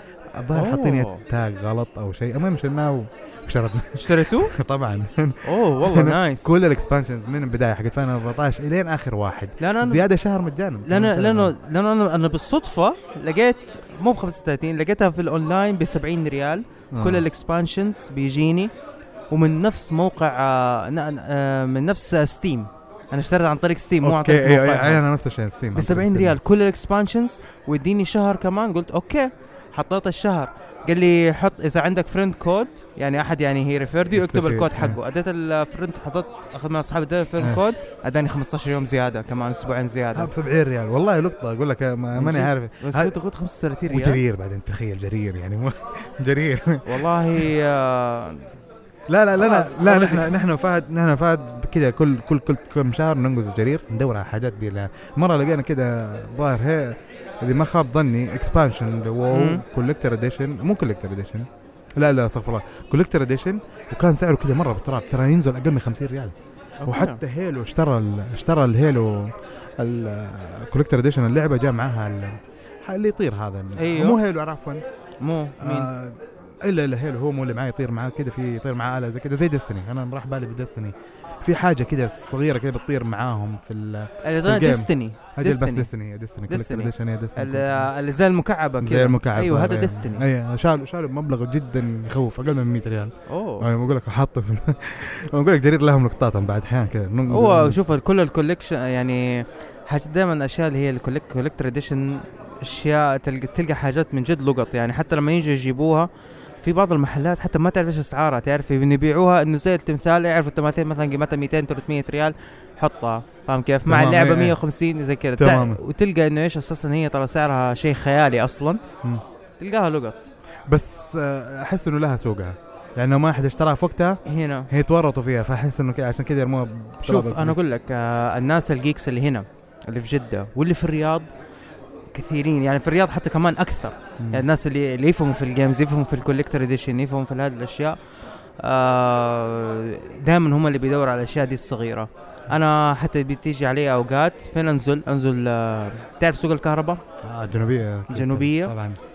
الظاهر أوه. حاطين تاج غلط او شيء المهم شلناه وشربنا اشتريتوه؟ طبعا اوه والله نايس كل الاكسبانشنز من البدايه حقت فاينل 14 الين اخر واحد لا، لا، أنا- زياده شهر مجانا لانه لانه لانه انا انا بالصدفه لقيت مو ب 35 لقيتها في الاونلاين ب 70 ريال آه. كل الاكسبانشنز بيجيني ومن نفس موقع آه، ن- آه، من نفس ستيم انا اشتريت عن طريق ستيم مو عن اوكي طريق أيوة، موقع. أيوة، انا نفس الشيء ستيم ب 70 ريال كل الاكسبانشنز ويديني شهر كمان قلت اوكي حطيت الشهر قال لي حط اذا عندك فريند كود يعني احد يعني هي ريفيرد يو اكتب يستفيد، الكود آه. حقه اديت الفريند حطيت اخذ من اصحابي اديت آه. الفريند كود اداني 15 يوم زياده كمان اسبوعين زياده آه، ب 70 ريال والله لقطه اقول لك آه، ما- من ماني جد؟ عارف بس هذا- كنت قلت 35 ريال. وجرير بعدين تخيل جرير يعني مو جرير والله آه، لا لا لا خلاص، لا already. نحن نحن فهد نحن فهد كذا كل كل كل كم شهر ننقز الجرير ندور على الحاجات دي لها. مره لقينا كذا ظاهر هي اذا ما خاب ظني اكسبانشن واو مم. كولكتر اديشن مو كولكتر اديشن لا لا استغفر الله كولكتر اديشن وكان سعره كذا مره بالتراب ترى ينزل اقل من 50 ريال أوكي. وحتى هيلو اشترى ال- اشترى الهيلو الكولكتر اديشن اللعبه جاء معاها ال- اللي يطير هذا ايوه مو هيلو عفوا مو مين آه الا الا هيلو هو مو اللي معاه يطير معاه كذا في يطير معاه اله زي كذا زي ديستني انا راح بالي بديستني في حاجه كذا صغيره كده بتطير معاهم في ال اللي ديستني هذه بس ديستني ديستني ديستني اللي زي المكعبه كذا زي المكعب ايوه هذا أيوة. ديستني ايوه شالوا شالوا بمبلغ جدا يخوف اقل من 100 ريال أوه. انا بقول لك حاطه في بقول لك جرير لهم لقطات بعد احيانا كذا هو شوف كل الكوليكشن يعني حاجة دائما الاشياء اللي هي الكوليكتر اديشن اشياء تلقى, تلقى حاجات من جد لقط يعني حتى لما يجي يجيبوها في بعض المحلات حتى ما تعرف ايش اسعارها تعرف إن يبيعوها انه زي التمثال يعرفوا التماثيل مثلا قيمتها 200 300 ريال حطها فاهم كيف مع تمام، اللعبه إيه، إيه. 150 زي كذا تماما. تع- وتلقى انه ايش اساسا هي ترى سعرها شيء خيالي اصلا مم. تلقاها لقط بس آه، احس انه لها سوقها يعني لو ما احد اشتراها في وقتها هنا. هي تورطوا فيها فاحس انه كده عشان كذا يرموها بتراب شوف الفلوس. انا اقول لك آه الناس الجيكس اللي هنا اللي في جده واللي في الرياض كثيرين يعني في الرياض حتى كمان اكثر مم. يعني الناس اللي اللي يفهموا في الجيمز يفهموا في الكوليكتر اديشن يفهموا في هذه الاشياء آه دائما هم اللي بيدوروا على الاشياء دي الصغيره انا حتى بتيجي علي اوقات فين انزل انزل آه تعرف سوق الكهرباء آه، جنوبية أكيد، جنوبيه طبعاً.